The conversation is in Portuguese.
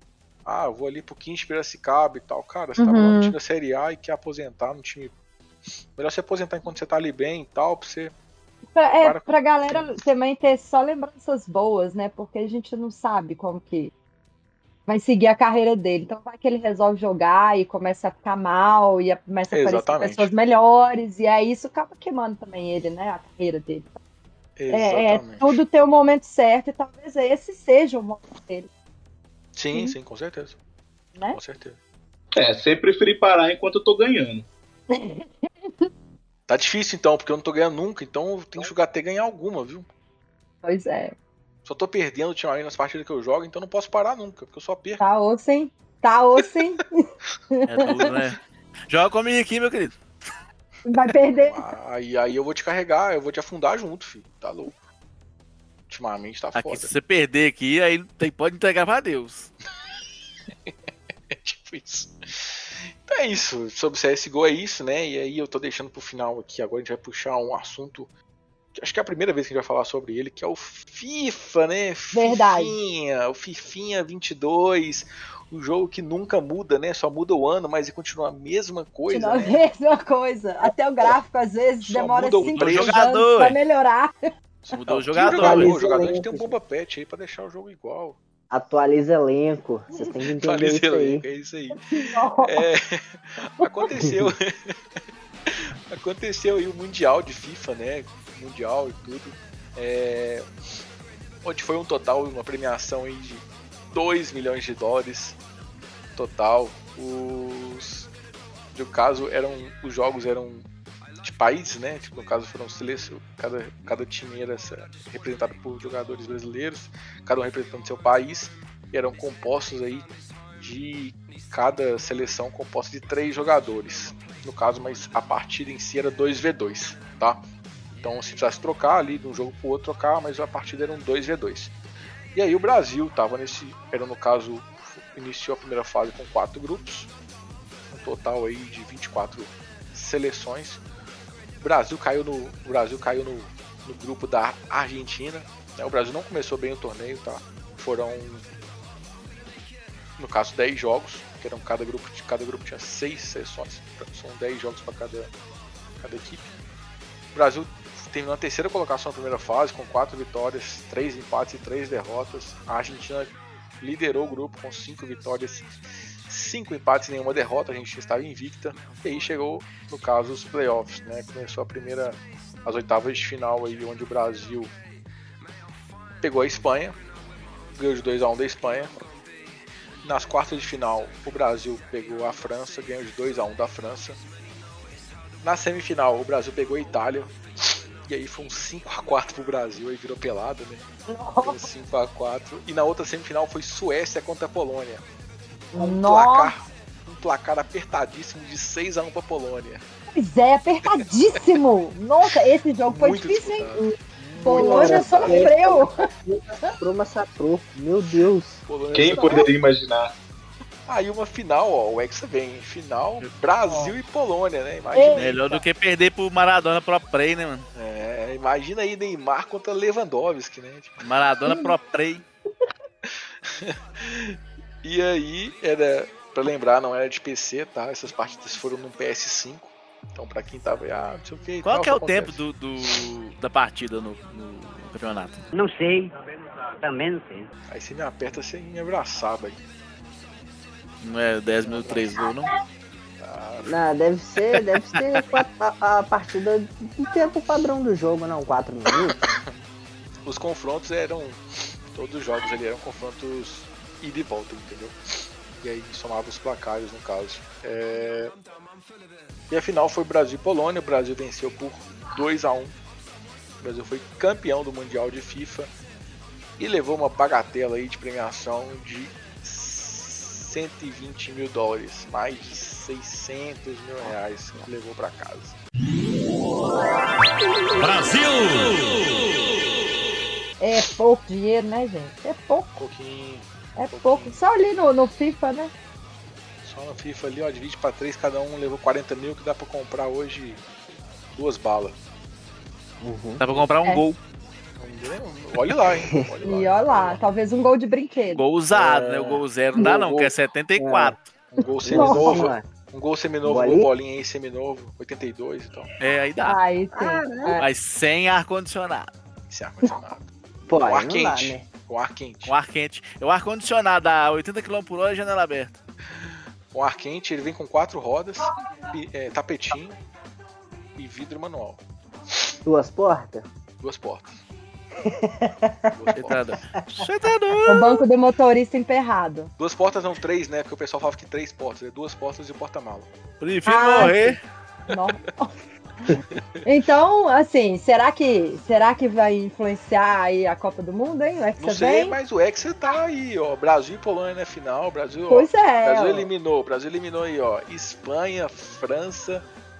ah, eu vou ali pro Kings Piracicaba e tal. Cara, você uhum. tá no time da Série A e quer aposentar no time. Melhor você aposentar enquanto você tá ali bem e tal, pra você. Pra, é, para... pra galera também ter só lembranças boas, né? Porque a gente não sabe como que vai seguir a carreira dele. Então vai que ele resolve jogar e começa a ficar mal e começa a Exatamente. aparecer pessoas melhores, e aí isso acaba queimando também ele, né? A carreira dele. É, é, tudo ter o momento certo e talvez esse seja o momento dele. Sim, sim, sim com certeza. Né? Com certeza. É, sempre preferi parar enquanto eu tô ganhando. tá difícil então, porque eu não tô ganhando nunca, então eu tenho que jogar até ganhar alguma, viu? Pois é. Só tô perdendo ultimamente nas partidas que eu jogo, então não posso parar nunca, porque eu só perco. Tá osso, hein? Tá osso, hein? é tudo, né? Joga comigo aqui, meu querido. Vai perder. Aí, aí eu vou te carregar, eu vou te afundar junto, filho. Tá louco. Ultimamente tá aqui, foda. Se você perder aqui, aí tem, pode entregar pra Deus. é tipo isso. Então é isso. Sobre CSGO é isso, né? E aí eu tô deixando pro final aqui. Agora a gente vai puxar um assunto acho que é a primeira vez que a gente vai falar sobre ele, que é o FIFA, né? Verdade. Fifinha, o Fifinha 22, um jogo que nunca muda, né? Só muda o ano, mas continua a mesma coisa. Continua né? a mesma coisa. Até o gráfico às vezes Só demora 5 anos pra melhorar. Você mudou o jogador, o jogador a gente tem um bomba pet aí pra deixar o jogo igual. Atualiza elenco. Vocês têm que entender Atualiza isso aí. elenco, é isso aí. É, aconteceu. aconteceu aí o Mundial de FIFA, né? Mundial e tudo. É, onde foi um total, uma premiação aí de 2 milhões de dólares total. Os. No caso, eram. Os jogos eram de países, né? Tipo, no caso foram seleção. Cada, cada time era representado por jogadores brasileiros, cada um representando seu país. E eram compostos aí de cada seleção composta de três jogadores. No caso, mas a partida em si era 2v2, tá? Então se precisasse trocar ali de um jogo pro outro, trocar, mas a partida era um 2v2. E aí o Brasil tava nesse. Era no caso. Iniciou a primeira fase com quatro grupos. Um total aí de 24 seleções. O Brasil caiu no. O Brasil caiu no, no grupo da Argentina. né? O Brasil não começou bem o torneio, tá? Foram no caso 10 jogos, que eram cada grupo, cada grupo tinha 6 sessões, são 10 jogos para cada, cada equipe. O Brasil terminou a terceira colocação na primeira fase, com 4 vitórias, 3 empates e 3 derrotas. A Argentina liderou o grupo com 5 vitórias, 5 empates e nenhuma derrota, a Argentina estava invicta. E aí chegou, no caso, os playoffs, né? Começou a primeira, as oitavas de final aí, onde o Brasil pegou a Espanha, ganhou de 2 a 1 da Espanha, nas quartas de final, o Brasil pegou a França, ganhou de 2 a 1 da França. Na semifinal, o Brasil pegou a Itália. E aí foi um 5 a 4 pro Brasil, aí virou pelada, né? Foi 5 a 4 E na outra semifinal foi Suécia contra a Polônia. Um Nossa. placar, um placar apertadíssimo de 6 a 1 pra Polônia. Pois é, apertadíssimo. Nossa, esse jogo foi Muito difícil, hein? Polônia sofreu. Pro massacrou. Meu Deus. Polônia Quem sofreu. poderia imaginar? Aí uma final, ó, o Hexa vem. Final Brasil e Polônia, né? Imagina. aí, Melhor do que perder pro Maradona Pro Play, né, mano? É, imagina aí Neymar contra Lewandowski, né? Tipo, Maradona Pro Play. E aí, era, pra lembrar, não era de PC, tá? Essas partidas foram no PS5. Então, pra quem tava, ah, não sei o que. Qual tal, que é o acontece. tempo do, do- da partida no, no campeonato? Não sei. Também não sei. Aí você me aperta sem me abraçar, velho. Não é 10 minutos 3 gols, não? Não, deve ser, deve ser a, a partida do tempo padrão do jogo, não, 4 minutos. Os confrontos eram. Todos os jogos ali eram confrontos e volta, entendeu? E aí somava os placares no caso. É, E a final foi Brasil e Polônia. O Brasil venceu por 2 a 1 O Brasil foi campeão do Mundial de FIFA e levou uma bagatela aí de premiação de 120 mil dólares, mais de 600 mil reais que levou para casa. É pouco dinheiro, né, gente? É pouco. pouquinho. É pouco. Só ali no, no FIFA, né? Só no FIFA ali, ó, divide pra três, cada um levou 40 mil que dá pra comprar hoje duas balas. Dá pra comprar um É. gol. Olha lá, hein? Olha lá. E olha lá, talvez um gol de brinquedo. Gol usado, É. né? O gol zero não dá, não, que é 74. Um gol seminovo. Nossa. Um gol seminovo, gol bolinha aí seminovo, 82 e tal. É, aí dá. Aí sim. É. Mas sem ar-condicionado. Sem ar-condicionado. Pô, ar não dá, quente. né? Com ar quente. Com ar quente. É o ar-condicionado a 80 km por hora e janela aberta. Com ar quente, ele vem com quatro rodas, é, tapetinho e vidro manual. Duas portas? Duas portas. Você tá doido. O banco do motorista emperrado. Duas portas não três, né? Porque o pessoal falava que três portas. É duas portas e o porta-mala. Prefiro Ah, morrer. Não. Então, assim, será que será que vai influenciar aí a Copa do Mundo, hein? O Não Hexa sei, vem? mas o Hexa tá aí, ó. Brasil e Polônia na final. Brasil, ó, Pois é, Brasil ó. eliminou. Brasil eliminou aí, ó. Espanha, França,